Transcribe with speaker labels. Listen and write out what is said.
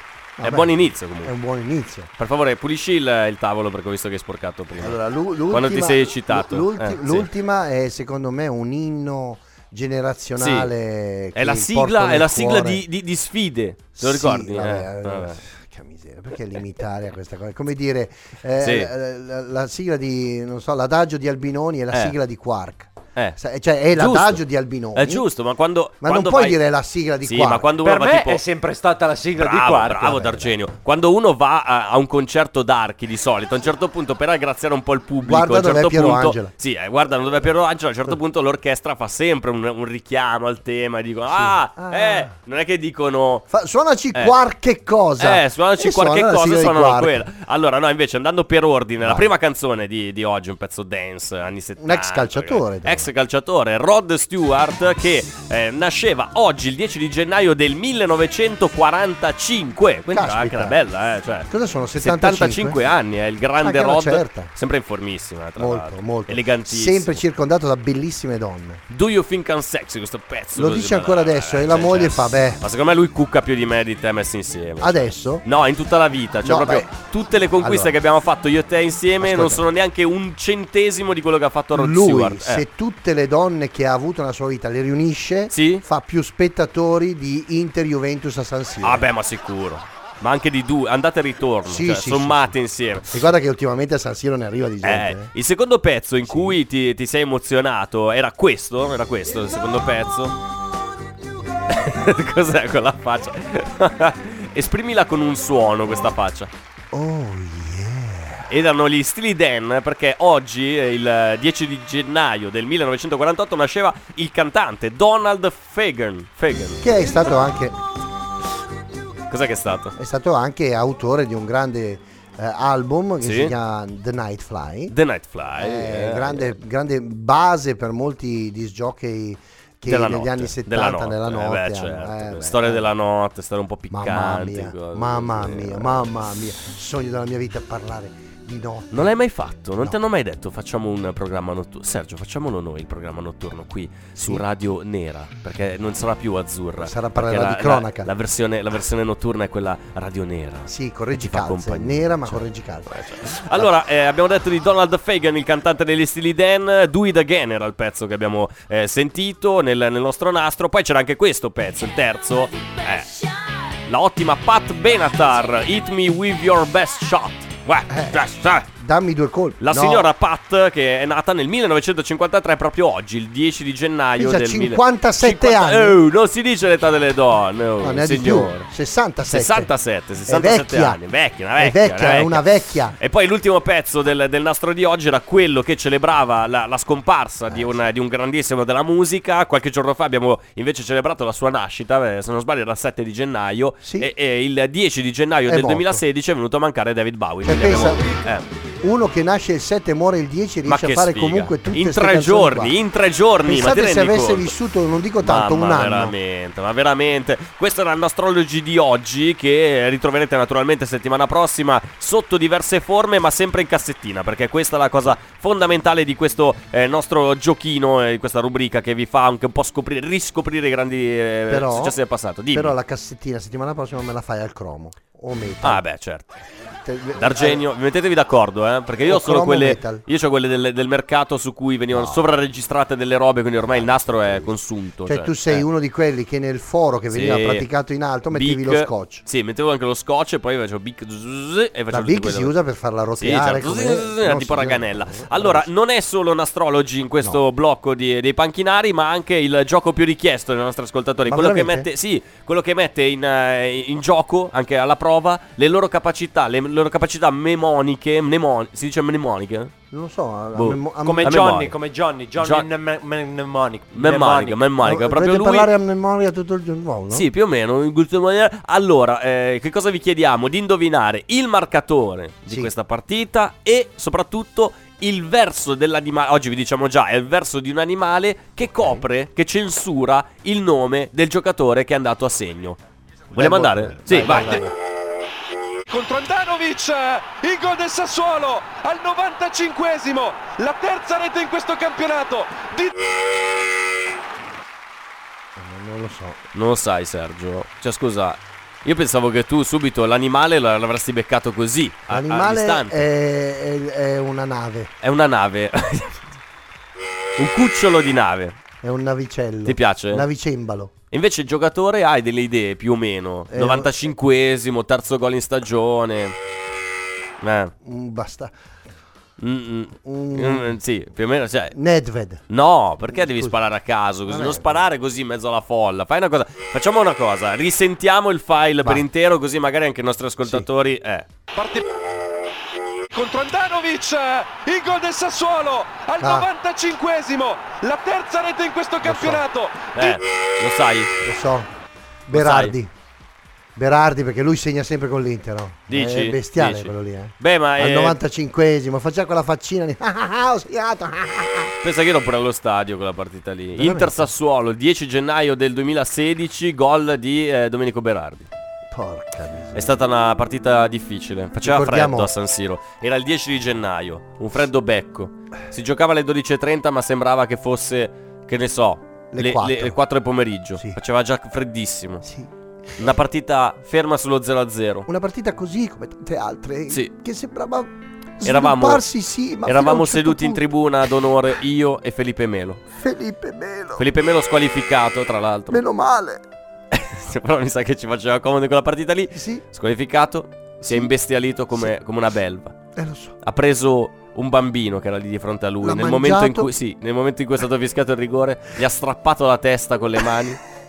Speaker 1: È
Speaker 2: Vabbè,
Speaker 1: buon inizio
Speaker 2: È
Speaker 1: comunque.
Speaker 2: un buon inizio.
Speaker 1: Per favore, pulisci il, il tavolo perché ho visto che hai sporcato prima.
Speaker 2: Allora, l'ultima,
Speaker 1: Quando ti sei eccitato.
Speaker 2: l'ulti-
Speaker 1: Eh, sì.
Speaker 2: l'ultima è secondo me un inno generazionale.
Speaker 1: È
Speaker 2: che
Speaker 1: la sigla, è la sigla di, di- di sfide. Te lo
Speaker 2: Sì,
Speaker 1: ricordi?
Speaker 2: vabbè,
Speaker 1: Eh,
Speaker 2: eh,
Speaker 1: vabbè.
Speaker 2: Che miseria, perché limitare a questa cosa? Come dire, eh,
Speaker 1: Sì.
Speaker 2: la, la- la sigla di, non so, l'adagio di Albinoni è la
Speaker 1: Eh.
Speaker 2: sigla di Quark.
Speaker 1: Eh.
Speaker 2: Sa- Cioè, è
Speaker 1: Giusto.
Speaker 2: l'adagio di Albinoni.
Speaker 1: È giusto, ma quando.
Speaker 2: Ma
Speaker 1: quando
Speaker 2: non puoi
Speaker 1: vai-
Speaker 2: dire la sigla di
Speaker 1: Sì,
Speaker 2: Quark.
Speaker 1: ma quando uno
Speaker 3: Per
Speaker 1: va
Speaker 3: me
Speaker 1: tipo.
Speaker 3: è sempre stata la sigla
Speaker 1: Bravo,
Speaker 3: di Quark.
Speaker 1: bravo D'Argenio. Quando uno va a, a un concerto d'archi di solito, a un certo punto per aggraziare un po' il pubblico,
Speaker 2: Guarda
Speaker 1: a un certo
Speaker 2: dov'è Piero
Speaker 1: punto,
Speaker 2: Angela.
Speaker 1: Sì, eh, guardano dove è Piero Angela, a un certo punto l'orchestra fa sempre un, un richiamo al tema e dicono "Ah,
Speaker 2: Ah.
Speaker 1: eh", non è che dicono
Speaker 2: Fa- suonaci
Speaker 1: Eh.
Speaker 2: Quark che cosa?
Speaker 1: eh, suonaci
Speaker 2: E
Speaker 1: qualche
Speaker 2: suona
Speaker 1: cosa suonano quella. Allora, no, invece andando per ordine, la prima canzone di, di oggi, un pezzo dance, anni 70.
Speaker 2: ex calciatore,
Speaker 1: ragazzi. Ex calciatore, Rod Stewart, che eh, nasceva oggi, il 10 di gennaio del 1945. Quindi
Speaker 2: Caspita.
Speaker 1: anche una bella, eh. Cioè,
Speaker 2: Cosa sono, 75?
Speaker 1: anni, è il grande Rod.
Speaker 2: certa.
Speaker 1: Sempre in formissima, tra
Speaker 2: Molto,
Speaker 1: l'altro.
Speaker 2: molto.
Speaker 1: Elegantissimo.
Speaker 2: Sempre circondato da bellissime donne.
Speaker 1: Do you think I'm sexy questo pezzo?
Speaker 2: Lo dice ancora
Speaker 1: dai,
Speaker 2: adesso,
Speaker 1: eh,
Speaker 2: e la
Speaker 1: cioè,
Speaker 2: moglie
Speaker 1: cioè,
Speaker 2: fa, beh.
Speaker 1: Ma secondo me lui cucca più di me di te messi insieme.
Speaker 2: Adesso?
Speaker 1: No, in tutta la vita. Cioè,
Speaker 2: No,
Speaker 1: proprio
Speaker 2: beh.
Speaker 1: tutte le conquiste
Speaker 2: Allora.
Speaker 1: che abbiamo fatto io e te insieme non
Speaker 2: Ascolta.
Speaker 1: sono neanche un centesimo di quello che ha fatto Rod
Speaker 2: Lui,
Speaker 1: Stewart.
Speaker 2: se
Speaker 1: Eh.
Speaker 2: Tutte le donne che ha avuto nella sua vita le riunisce,
Speaker 1: Sì?
Speaker 2: fa più spettatori di Inter Juventus a San Siro.
Speaker 1: Ah, beh, ma sicuro. Ma anche di due, andate e ritorno.
Speaker 2: Sì,
Speaker 1: cioè,
Speaker 2: sì,
Speaker 1: sommate insieme.
Speaker 2: E guarda che ultimamente a San Siro ne arriva di gente.
Speaker 1: Eh,
Speaker 2: eh.
Speaker 1: il secondo pezzo in cui ti, ti sei emozionato era questo? Era questo il secondo pezzo? Cos'è quella faccia? Esprimila con un suono questa faccia.
Speaker 2: Oh yeah.
Speaker 1: Erano gli Steely Dan perché oggi, eh, il 10 di gennaio del 1948, nasceva il cantante Donald Fagan. Fagan.
Speaker 2: Che è stato anche,
Speaker 1: Cos'è che è stato?
Speaker 2: è stato anche autore di un grande eh, album che
Speaker 1: Sì.
Speaker 2: si chiama The Night Fly.
Speaker 1: The Nightfly.
Speaker 2: Eh,
Speaker 1: eh,
Speaker 2: grande, grande base per molti disc jockey che
Speaker 1: della
Speaker 2: negli
Speaker 1: notte,
Speaker 2: anni
Speaker 1: della
Speaker 2: 70 nella
Speaker 1: Eh,
Speaker 2: notte
Speaker 1: beh,
Speaker 2: hanno-
Speaker 1: certo,
Speaker 2: eh, beh,
Speaker 1: storie
Speaker 2: eh.
Speaker 1: della notte, storie un po' piccanti.
Speaker 2: Mamma mia, mamma mia,
Speaker 1: eh.
Speaker 2: mamma mia, sogno della mia vita parlare di notte.
Speaker 1: Non l'hai mai fatto? Non
Speaker 2: No.
Speaker 1: ti hanno mai detto facciamo un programma notturno? Sergio, facciamolo noi il programma notturno qui su
Speaker 2: Sì.
Speaker 1: Radio Nera, perché non sarà più azzurra.
Speaker 2: Sarà parlerà
Speaker 1: la-
Speaker 2: di cronaca.
Speaker 1: La, la versione, la versione notturna è quella Radio Nera.
Speaker 2: Sì, correggi calze, nera ma
Speaker 1: Cioè,
Speaker 2: correggi calze.
Speaker 1: Allora, eh, abbiamo detto di Donald Fagan, il cantante degli Steely Dan. Do It Again era il pezzo che abbiamo eh, sentito nel, nel nostro nastro. Poi c'era anche questo pezzo, il terzo. Eh, la ottima Pat Benatar, Hit Me With Your Best Shot. Uè,
Speaker 2: Eh.
Speaker 1: cioè, cioè,
Speaker 2: Dammi due colpi.
Speaker 1: La
Speaker 2: No,
Speaker 1: signora Pat, che è nata nel 1953, proprio oggi, il 10 di gennaio
Speaker 2: Dice,
Speaker 1: del
Speaker 2: 57
Speaker 1: mille-
Speaker 2: anni.
Speaker 1: Oh, non si dice l'età delle donne, oh,
Speaker 2: no, ne di più.
Speaker 1: signore.
Speaker 2: 67.
Speaker 1: 67,
Speaker 2: È
Speaker 1: 67
Speaker 2: vecchia.
Speaker 1: anni, vecchia, una
Speaker 2: È
Speaker 1: vecchia,
Speaker 2: vecchia, è una vecchia.
Speaker 1: E poi l'ultimo pezzo del, del nastro di oggi era quello che celebrava la, la scomparsa di un, di un grandissimo della musica. Qualche giorno fa abbiamo invece celebrato la sua nascita, eh, se non sbaglio era il 7 di gennaio.
Speaker 2: Sì.
Speaker 1: E, e il 10 di gennaio
Speaker 2: È
Speaker 1: del
Speaker 2: morto.
Speaker 1: 2016 è venuto a mancare David Bowie.
Speaker 2: Cioè, pensa-
Speaker 1: abbiamo- eh.
Speaker 2: Uno che nasce il 7 e muore il 10
Speaker 1: Ma
Speaker 2: riesce a fare
Speaker 1: sfiga.
Speaker 2: comunque tutte
Speaker 1: In tre giorni,
Speaker 2: qua.
Speaker 1: in tre giorni, ma
Speaker 2: Pensate se
Speaker 1: rendi
Speaker 2: avesse
Speaker 1: conto?
Speaker 2: vissuto, non dico tanto,
Speaker 1: Mamma,
Speaker 2: un anno.
Speaker 1: veramente, ma veramente. Questo era il Astrology di oggi che ritroverete naturalmente settimana prossima sotto diverse forme, ma sempre in cassettina, perché questa è la cosa fondamentale di questo eh, nostro giochino, eh, di questa rubrica che vi fa anche un po' scoprire, riscoprire i grandi eh,
Speaker 2: Però,
Speaker 1: successi del passato. Dimmi.
Speaker 2: però la cassettina settimana prossima me la fai al cromo o metal.
Speaker 1: Ah, beh, certo.
Speaker 2: Te-
Speaker 1: D'Argenio, vi mettetevi d'accordo, eh? Perché io
Speaker 2: O
Speaker 1: ho solo
Speaker 2: cromo
Speaker 1: quelle.
Speaker 2: metal.
Speaker 1: Io ho quelle del, del mercato su cui venivano sovraregistrate delle robe, quindi ormai il nastro è consunto.
Speaker 2: Cioè, tu sei
Speaker 1: eh.
Speaker 2: uno di quelli che nel foro che veniva
Speaker 1: Sì.
Speaker 2: praticato in alto mettevi
Speaker 1: Bic-
Speaker 2: lo scotch.
Speaker 1: Sì, mettevo anche lo scotch e poi facevo bic zzz, e facevo
Speaker 2: La Bic si usa per farla
Speaker 1: Sì,
Speaker 2: roteare.
Speaker 1: certo,
Speaker 2: come-
Speaker 1: zzz, era tipo raganella. Allora, non è solo un astrology in questo blocco di- dei panchinari, ma anche il gioco più richiesto dai nostri ascoltatori. Quello che mette, sì, quello che mette in, eh, in gioco anche alla prova prova le loro capacità, le loro capacità memoniche, mnemon- si dice mnemoniche?
Speaker 2: Non lo so. a- a
Speaker 1: Boh.
Speaker 2: memo- a-
Speaker 3: Come
Speaker 1: A
Speaker 3: Johnny,
Speaker 1: memoria.
Speaker 3: come Johnny, Johnny
Speaker 1: John-
Speaker 3: mnem- mnem- mnemonic.
Speaker 1: Memmonica, memmonica,
Speaker 2: No,
Speaker 1: proprio lui.
Speaker 2: parlare a memoria tutto il giorno, no?
Speaker 1: Sì, più o meno, in questa maniera. Allora, eh, che cosa vi chiediamo? Di indovinare il marcatore di
Speaker 2: Sì.
Speaker 1: questa partita e soprattutto il verso dell'animale. Oggi vi diciamo già, è il verso di un animale che copre, che censura il nome del giocatore che è andato a segno. Vogliamo andare?
Speaker 2: vai,
Speaker 1: Sì,
Speaker 2: vai,
Speaker 1: vai.
Speaker 2: vai,
Speaker 4: contro Andanovic il gol del Sassuolo al 95esimo la terza rete in questo campionato di
Speaker 2: Non lo so.
Speaker 1: Non lo sai, Sergio. Cioè, scusa. Io pensavo che tu subito l'animale l'avresti beccato così. a-
Speaker 2: L'animale
Speaker 1: all'istante.
Speaker 2: è, è- è una nave,
Speaker 1: È una nave. un cucciolo di nave.
Speaker 2: è un navicello.
Speaker 1: Ti piace?
Speaker 2: Navicembalo.
Speaker 1: Invece il giocatore hai delle idee più o meno.
Speaker 2: Eh,
Speaker 1: 95esimo, terzo gol in stagione. Eh.
Speaker 2: Mm, basta.
Speaker 1: mm, mm. Mm, sì, più o meno. Cioè,
Speaker 2: Nedved.
Speaker 1: no, perché devi
Speaker 2: Scusa.
Speaker 1: sparare a caso così? Non sparare così in mezzo alla folla. Fai una cosa. Facciamo una cosa. Risentiamo il file
Speaker 2: Va.
Speaker 1: per intero, così magari anche i nostri ascoltatori. Eh.
Speaker 4: parte contro Andanovic il gol del Sassuolo al
Speaker 2: Ah.
Speaker 4: 95esimo la terza rete in questo campionato di
Speaker 1: Eh, lo sai?
Speaker 2: Lo so. Berardi. Berardi perché lui segna sempre con l'Inter. no?
Speaker 1: Dici?
Speaker 2: È bestiale
Speaker 1: Dici.
Speaker 2: quello lì. Eh.
Speaker 1: Beh, ma
Speaker 2: Al
Speaker 1: eh,
Speaker 2: 95esimo faceva quella faccina ah, ho segnato.
Speaker 1: pensa che ero pure allo stadio quella partita lì.
Speaker 2: Veramente?
Speaker 1: Inter Sassuolo, il 10 gennaio del 2016, gol di eh, Domenico Berardi.
Speaker 2: Porca miseria.
Speaker 1: È stata una partita difficile. Faceva
Speaker 2: Ricordiamo-
Speaker 1: freddo a San Siro. Era il 10 di gennaio. Un freddo becco. Si giocava alle 12.30, ma sembrava che fosse, che ne so,
Speaker 2: Le
Speaker 1: le,
Speaker 2: 4.
Speaker 1: le- le 4 del pomeriggio.
Speaker 2: Sì.
Speaker 1: Faceva già freddissimo.
Speaker 2: Sì.
Speaker 1: Una partita ferma sullo 0-0.
Speaker 2: Una partita così come tante altre
Speaker 1: Sì.
Speaker 2: che sembrava
Speaker 1: Eravamo,
Speaker 2: sì, ma
Speaker 1: eravamo
Speaker 2: certo
Speaker 1: seduti in
Speaker 2: punto.
Speaker 1: tribuna d'onore io e Felipe Melo.
Speaker 2: Felipe Melo.
Speaker 1: Felipe Melo squalificato, tra l'altro.
Speaker 2: Meno male.
Speaker 1: Però mi sa che ci faceva comodo quella partita lì.
Speaker 2: Sì,
Speaker 1: Squalificato, si è imbestialito come, come una belva.
Speaker 2: eh lo so.
Speaker 1: Ha preso un bambino che era lì di fronte a lui.
Speaker 2: L'ha
Speaker 1: Nel momento, in
Speaker 2: mangiato.
Speaker 1: cui, sì, nel momento in cui è stato fischiato il rigore, gli ha strappato la testa con le mani.